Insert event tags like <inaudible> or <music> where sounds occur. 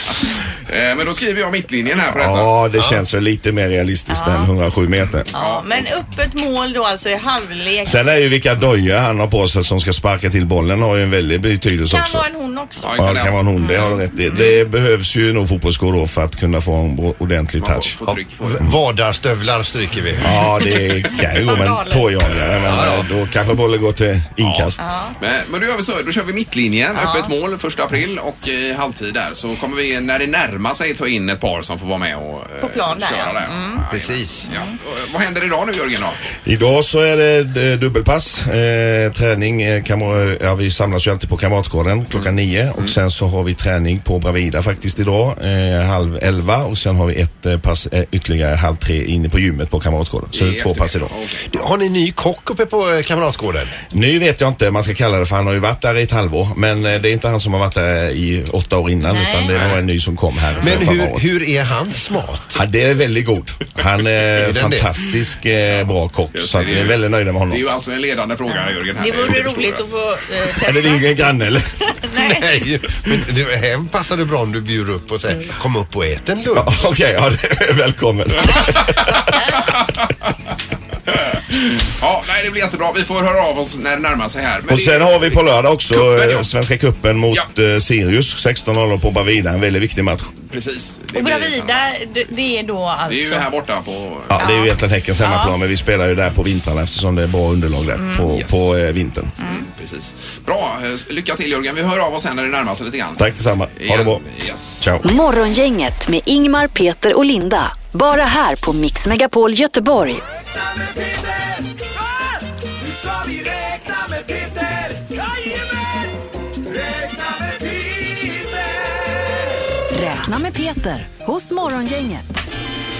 Eh, Men då skriver jag mittlinjen här på detta. Ja, det känns väl lite mer realistiskt än 107 meter. Ja, men öppet mål då alltså i halvlek. Sen är ju vilka dojor han har på sig som ska sparka till bollen har ju en väldig betydelse kan också. vara en Mm. hon också. Ja, det kan vara en hon. Det har du rätt i. Det behövs ju nog fotbollsskor då för att kunna få en bra- ordentlig touch. Mm. Vardagsstövlar stryker vi. Ja, det kan ju gå med en Sandaler. tåjagare men eh, då kanske bollen går till inkast. Men, men då gör vi så, då kör vi mittlinjen, öppet mål, första april och eh, halvtid där. Så kommer vi när det närmar sig ta in ett par som får vara med och eh, På plan där, köra ja. Mm. där. Precis. Ja. Och, Vad händer idag nu Jörgen då? Idag så är det eh, dubbelpass, eh, träning, eh, kamra- ja, vi samlas ju alltid på Kamratgården klockan nio och sen så har vi träning på Bravida faktiskt idag, eh, halv elva och sen har vi ett eh, pass eh, ytterligare halv tre inne på gymmet på Kamratgården. Så I det är två pass idag. Du, Har ni ny kock uppe på eh, Kamratgården? Nu vet jag inte vad man ska kalla det för han har ju varit där i ett halvår men eh, det är inte han som har varit där i åtta år innan Nej. utan det var en ny som kom här för Men förra hur, året. hur är hans mat? Ja, det är väldigt god. Han är den det? fantastisk eh, bra kock så att det är vi är ju- väldigt nöjda med Det är honom. ju alltså en ledande fråga Jörgen. Här. Det vore förstår roligt jag. att få eh, Är det testa. <laughs> din granne eller? Nej, men det här passar det bra om du bjuder upp och säger kom upp och ät en lunch. Okej, ja, <laughs> det är välkommen. Ja, nej det blir jättebra. Vi får höra av oss när det närmar sig här. Men Och det- sen har vi på lördag också Cupen, ja. eh, Svenska Cupen mot eh, Sirius 16-0 på Bravida. En väldigt viktig match. Precis. Det Och blir- Bravida, det- det är då alltså... Det är ju här borta på... Ja, det är ju egentligen Häckens Ja. hemmaplan men vi spelar ju där på vintrarna eftersom det är bra underlag där Mm. på, på eh, vintern. Precis. Bra, eh, lycka till Jörgen. Vi hör av oss sen när det närmar sig lite grann. Tack detsamma. Ha det bra. Ciao. Morgongänget med Ingmar, Peter och Linda. Bara här på Mix Megapol Göteborg. Nu ska vi räkna med Peter! Jajamän! Räkna med Peter! Räkna med Peter hos Morgongänget.